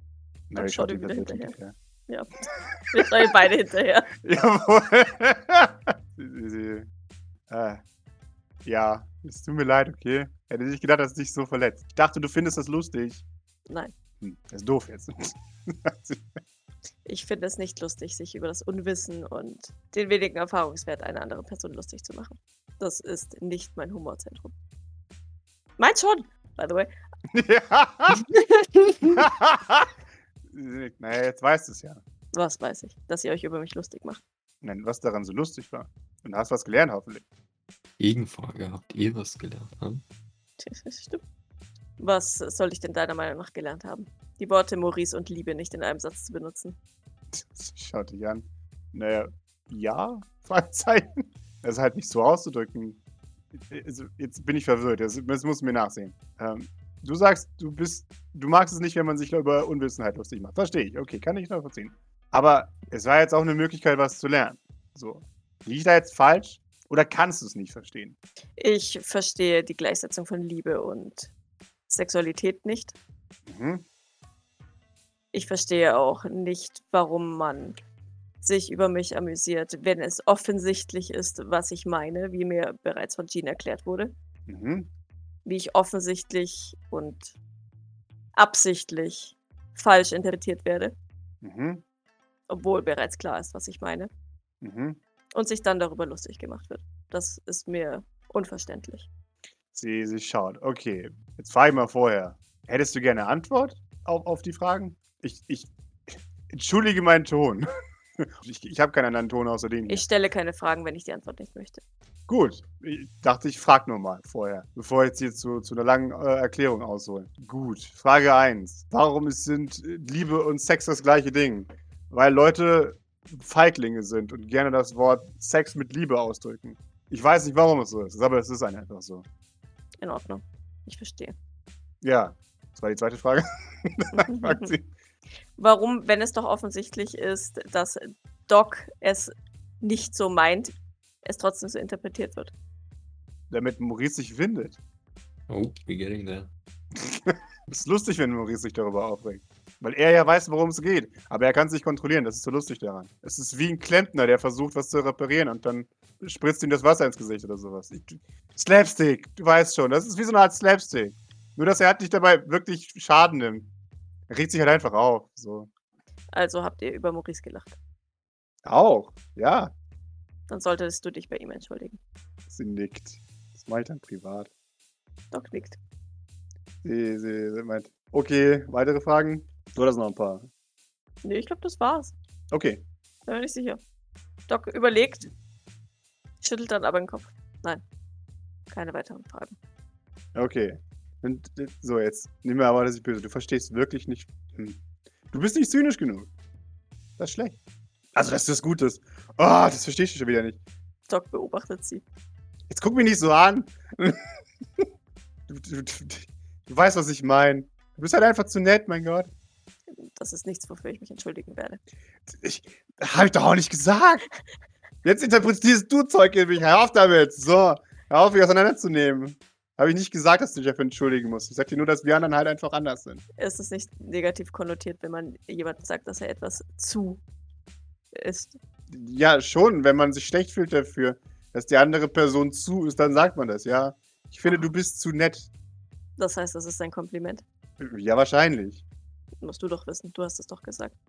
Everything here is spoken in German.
Mary schaut ihm ihm wieder hinterher. hinterher. Wir schauen beide hinterher. Jawohl. äh, ja, es tut mir leid, okay. Hätte nicht gedacht, dass es dich so verletzt. Ich dachte, du findest das lustig. Nein, Hm, das ist doof jetzt. ich finde es nicht lustig, sich über das Unwissen und den wenigen Erfahrungswert einer anderen Person lustig zu machen. Das ist nicht mein Humorzentrum. Meint schon, by the way. ja. Naja, jetzt weißt du es ja. Was weiß ich, dass ihr euch über mich lustig macht. Nein, was daran so lustig war. Und du hast was gelernt, hoffentlich. Gegenfrage, habt ihr was gelernt? Hm? Stimmt. Was soll ich denn deiner Meinung nach gelernt haben? Die Worte Maurice und Liebe nicht in einem Satz zu benutzen. Schaut dich an. Naja, ja? Fragezeichen. Das ist halt nicht so auszudrücken. Also, jetzt bin ich verwirrt. Das, das muss mir nachsehen. Ähm, du sagst, du bist, du magst es nicht, wenn man sich über Unwissenheit lustig macht. Verstehe ich. Okay, kann ich nachvollziehen. Aber es war jetzt auch eine Möglichkeit, was zu lernen. So. Liege ich da jetzt falsch? Oder kannst du es nicht verstehen? Ich verstehe die Gleichsetzung von Liebe und Sexualität nicht. Mhm. Ich verstehe auch nicht, warum man sich über mich amüsiert, wenn es offensichtlich ist, was ich meine, wie mir bereits von Jean erklärt wurde. Mhm. Wie ich offensichtlich und absichtlich falsch interpretiert werde, Mhm. obwohl bereits klar ist, was ich meine. Mhm. Und sich dann darüber lustig gemacht wird. Das ist mir unverständlich. Sie, sie schaut. Okay, jetzt frage ich mal vorher. Hättest du gerne Antwort auf, auf die Fragen? Ich, ich entschuldige meinen Ton. Ich, ich habe keinen anderen Ton außer dem. Ich stelle keine Fragen, wenn ich die Antwort nicht möchte. Gut, ich dachte, ich frage nur mal vorher, bevor ich jetzt hier zu, zu einer langen äh, Erklärung aushole. Gut, Frage 1. Warum ist- sind äh, Liebe und Sex das gleiche Ding? Weil Leute Feiglinge sind und gerne das Wort Sex mit Liebe ausdrücken. Ich weiß nicht, warum es so ist, aber es ist einfach so. In Ordnung. Ich verstehe. Ja, das war die zweite Frage. Warum, wenn es doch offensichtlich ist, dass Doc es nicht so meint, es trotzdem so interpretiert wird. Damit Maurice sich windet. Oh, we getting there. ist lustig, wenn Maurice sich darüber aufregt. Weil er ja weiß, worum es geht. Aber er kann sich kontrollieren. Das ist so lustig daran. Es ist wie ein Klempner, der versucht, was zu reparieren und dann spritzt ihm das Wasser ins Gesicht oder sowas. Ich, Slapstick, du weißt schon. Das ist wie so eine Art Slapstick. Nur, dass er halt nicht dabei wirklich Schaden nimmt. Er regt sich halt einfach auf. So. Also habt ihr über Maurice gelacht. Auch, ja. Dann solltest du dich bei ihm entschuldigen. Sie nickt. Das mache ich dann privat. Doc nickt. Sie, sie, sie meint, okay, weitere Fragen? Oder sind noch ein paar? Nee, ich glaube, das war's. Okay. Da bin ich sicher. Doc überlegt, schüttelt dann aber den Kopf. Nein. Keine weiteren Fragen. Okay. Und, so, jetzt. Nimm mir aber, dass ich böse. Du verstehst wirklich nicht. Hm. Du bist nicht zynisch genug. Das ist schlecht. Also, dass das gut ist. Oh, das verstehst du schon wieder nicht. Doc beobachtet sie. Jetzt guck mich nicht so an. du, du, du, du weißt, was ich meine. Du bist halt einfach zu nett, mein Gott. Das ist nichts, wofür ich mich entschuldigen werde. Ich, hab ich doch auch nicht gesagt. Jetzt interpretierst du Zeug in mich. Hör auf damit. So, hör auf, mich auseinanderzunehmen. Habe ich nicht gesagt, dass du dich dafür entschuldigen musst. Ich sag dir nur, dass wir anderen halt einfach anders sind. Es ist nicht negativ konnotiert, wenn man jemandem sagt, dass er etwas zu ist. Ja, schon. Wenn man sich schlecht fühlt dafür, dass die andere Person zu ist, dann sagt man das, ja. Ich finde, du bist zu nett. Das heißt, das ist ein Kompliment. Ja, wahrscheinlich. Musst du doch wissen. Du hast es doch gesagt.